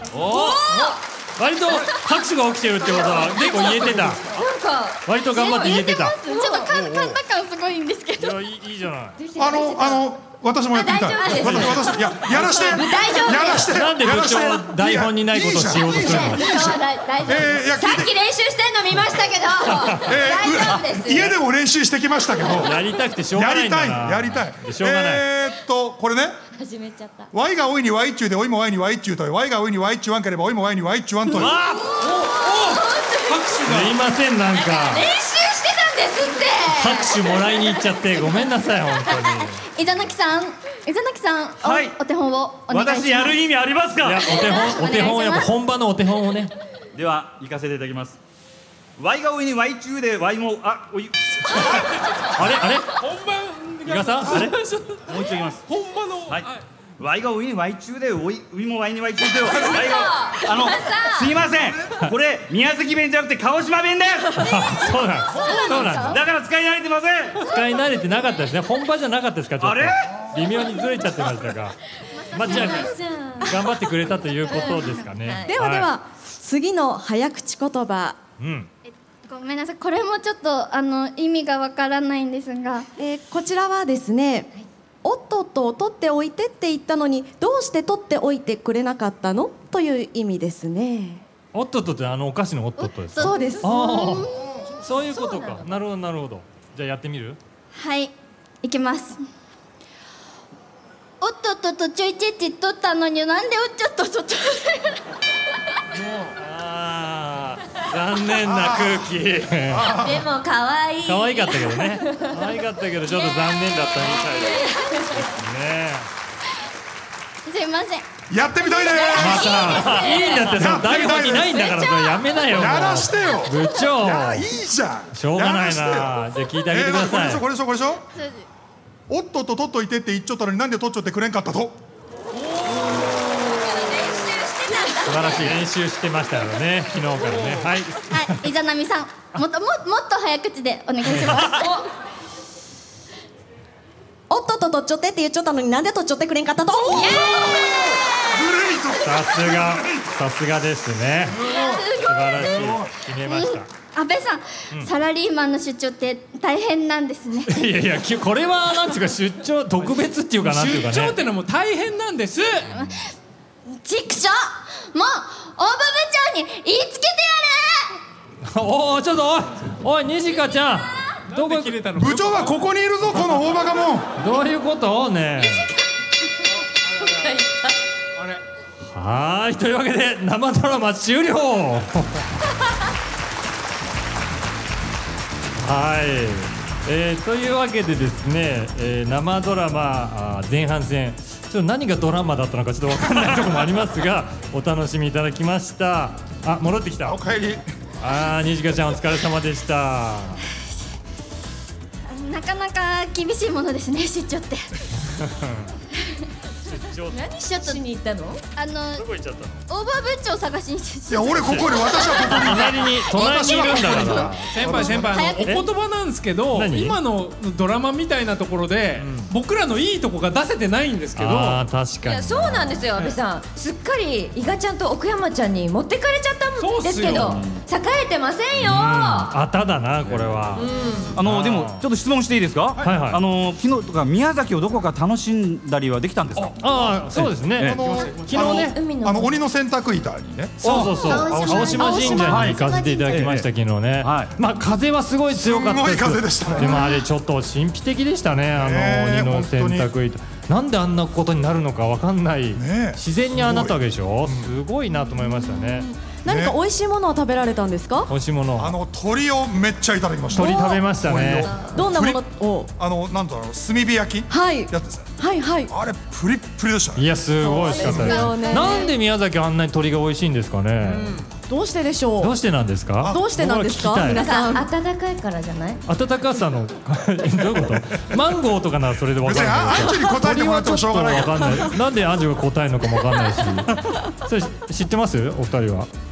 おお割と拍手が起きてるってことは結構言えてたなんか割と頑張って言えてたいちょっとかん、かんだ感すごいんですけ やど。いいいいじゃないあのあの私もやってみたいあ大丈夫私私いややらしてや丈夫らしてなんで部やらして長台本にないことをしようとするのいいじゃんいいじゃんいいじゃん大丈夫えーいや聞いてさっき練習してんの見ましたけど え大丈夫ーです家でも練習してきましたけどやりたくてしょうやがないりんただいなやりたいしょうがない、えーっとこれね始めちゃったワイが多いにワイ中でおいもワイにワイ中とワイが多いにワイ中ワンければおいもワイにワイ中ワンというあすいませんなんか練習してたんですって拍手もらいに行っちゃってごめんなさい本伊沢きさん、伊沢きさん、おはいお手本をお願いします。私やる意味あります当にいやかお手本お手本をやっぱ本場のお手本をねでは行かせていただきますワイが多いにワイ中でワイもあおいあれあれ本番伊賀さんあれもう一度いきます本場の、はいあ。ワイがウイにワイ中でおい、ウイもワイにワイ中でワイが。あの、すいません。これ宮崎弁じゃなくて鹿児島弁です。あそうなんですそうなんでだから使い慣れてません。す使い慣れてなかったですね本場じゃなかったですかちょっあれと微妙にずれちゃってましたがまあじゃあ頑張ってくれたということですかねではでは次の早口言葉うんごめんなさい、これもちょっと、あの、意味がわからないんですが。えーこちらはですね、おっとっと取っておいてって言ったのにどうして取っておいてくれなかったのという意味ですねおっとっとってあのお菓子のおっとっとですかそうですああそういうことかなるほどなるほどじゃあやってみるはい、いきます。おっとっととちょいちょいち取ったのになんでおっちょっとと取っああ残念な空気でも可愛い可愛かったけどね可愛かったけどちょっと残念だったみたいですねたすいません。やってみたいでまたいいんだってその台本にないんだからそれやめなよもすうやらしてよ部いやいい長じゃんしょうがないなじゃあやらしてよ聞いてあげてくださいえーこれでしょこれでしょこれでしょおっとっと取っといてって言っちゃったのになんで取っちゃってくれんかったと練習してたんだ素晴らしい練習してましたよね昨日からねはいはい、伊沢波さん、もっとももっと早口でお願いします。おっとっと取っちょってって言っちゃったのになんで取っちょってくれんかったとぐるりとさすがさすがですね素晴らしい決めました安倍さん、サラリーマンの出張って大変なんですね。いやいやきこれはなんていうか出張特別っていうかなんていうか出張っねてのも大変なんですちくしょうもう大場部長に言いつけておおちょっとおいおいにじかちゃんどこで行切くれたの部長はここにいるぞこの大バカもんどういうことねえはーいというわけで生ドラマ終了はいえーというわけでですね、えー生ドラマあー前半戦ちょっと何がドラマだったのかちょっと分かんないところもありますが お楽しみいただきましたあ戻ってきたおかえりあーにじかちゃんお疲れ様でしたやれなかなか厳しいものですね出張ってしようって何しに行ったのあのどこ行っちゃったの大場部長探しに行いや俺ここに私はここにいる隣に隣にいるんだから先輩先輩あのお早く言葉なんですけど何今のドラマみたいなところで、僕らのいいとこが出せてないんですけどあー確いかやにそうなんですよ安倍さんすっかり伊賀ちゃんと奥山ちゃんに持ってかれちゃったんですけど栄えてませんよ、あただなこれは、あのでもちょっと質問していいですか、はいはいあの昨日とか宮崎をどこか楽しんだりはできたんですかああそうですね、ええ昨昨日ね海のあの鬼の洗濯板にねそうそうそう青青島島神社に行かせていただきました昨は日ね、はいまあ風はすごい強かったすごい風でしたねでもあれちょっと神秘的でしたねあねえの鬼の洗本濯板なんであんなことになるのかわかんない、ねえ自然にああなったわけでしょすごいなと思いましたね何か美味しいものを食べられたんですか美味しいものあの鳥をめっちゃいただきました鳥食べましたねどんなものをあのなんだろう炭火焼きはいやつですねはいはいあれプリップリでしたねいやすごい美味しかったですそうですよねなんで宮崎あんなに鳥が美味しいんですかね、どうしてでしょどううしてなんですかどうしてなんですか僕は聞きた皆いさんなんか暖かいからじゃない暖かさの どういうことマンゴーとかならそれでわ別かんにないああんちに答えて鳥もらはっちてょもっしとょうがないわかからんないなんでアンジュが答えるのかもわかんないし それ知ってますお二人は